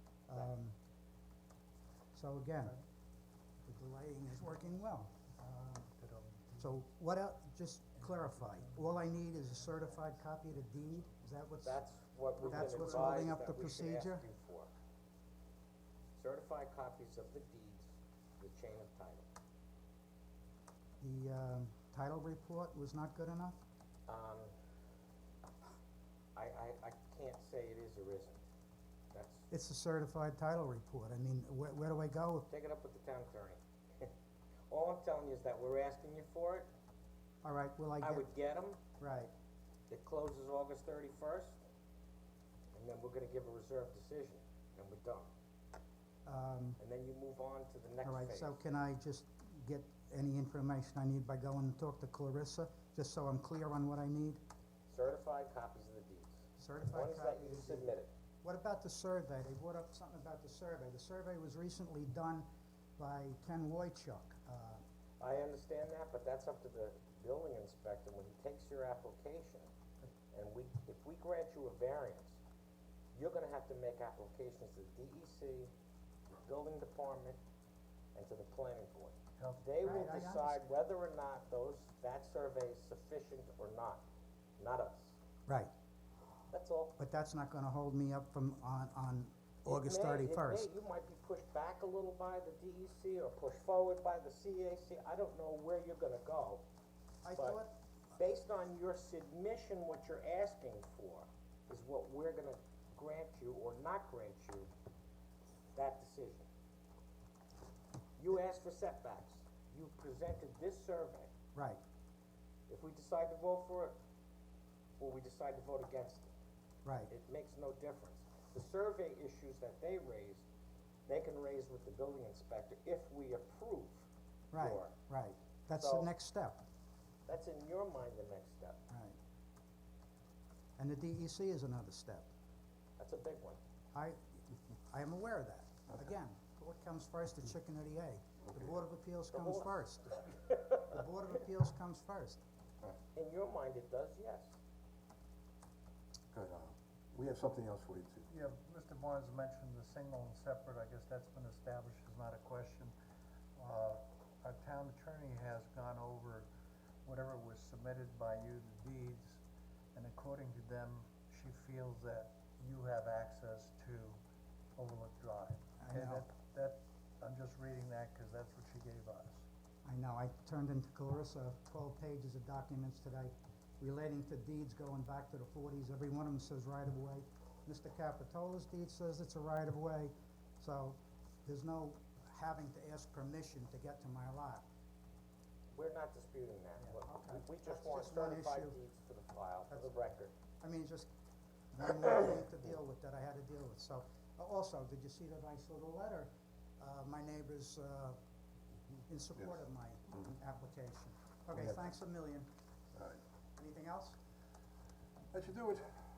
Um, so again, the delaying is working well. Uh, So what else, just clarify, all I need is a certified copy of the deed, is that what's? That's what we've been That's what's advised holding up that the we should ask procedure? you for. Certified copies of the deeds, the chain of title. The, um, title report was not good enough? Um, I, I, I can't say it is or isn't. That's, It's a certified title report, I mean, where, where do I go? take it up with the town attorney. All I'm telling you is that we're asking you for it, All right, will I I get, would get them, right, it closes August thirty-first, and then we're gonna give a reserve decision, and we're done. um, And then you move on to the next all right, phase. so can I just get any information I need by going and talk to Clarissa, just so I'm clear on what I need? Certified copies of the deeds. Certified One is that copy you of the deed. submit it. What about the survey? They brought up something about the survey. The survey was recently done by Ken Wojcik. Uh, I understand that, but that's up to the building inspector, when he takes your application, and we, if we grant you a variance, you're gonna have to make applications to DEC, building department, and to the planning board. They will Oh, Right, I decide whether or not those, that survey is sufficient or not, not us, Right, that's all. but that's not gonna hold me up from, on, on It August may- it may- thirty-first. You might be pushed back a little by the DEC, or pushed forward by the CAC, I don't know where you're gonna go. I but- thought, based on your submission, what you're asking for is what we're gonna grant you or not grant you that decision. You asked for setbacks, you presented this survey, right, if we decide to vote for it, or we decide to vote against it, right, it makes no difference. The survey issues that they raised, they can raise with the building inspector if we approve right, your, right. That's the So- next step, that's in your mind the next step, right. And the DEC is another step. that's a big one. I, I am aware of that. Again, what comes first, the chicken or the egg? The Board of Appeals The comes first. horse. The Board of Appeals comes first. In your mind, it does, yes. Good, uh, we have something else for you too. Yeah, Mr. Barnes mentioned the single and separate, I guess that's been established, is not a question. Uh, our town attorney has gone over whatever was submitted by you, the deeds, and according to them, she feels that you have access to Overlook Drive. I Okay, know. that- That, I'm just reading that, cause that's what she gave us. I know, I turned into Clarissa twelve pages of documents today relating to deeds going back to the forties, every one of them says right of way. Mr. Capitola's deed says it's a right of way, so there's no having to ask permission to get to my lot. We're not disputing that, Yeah, What- okay. we, we just That's want just one certified issue. deeds for the file, for the That's- record. I mean, just one more thing to deal with that I had to deal with, so. uh, Also, did you see the nice little letter, uh, my neighbors, uh, in support of my application? Okay, Yeah. thanks a million. All right, Anything else? uh, that should do it.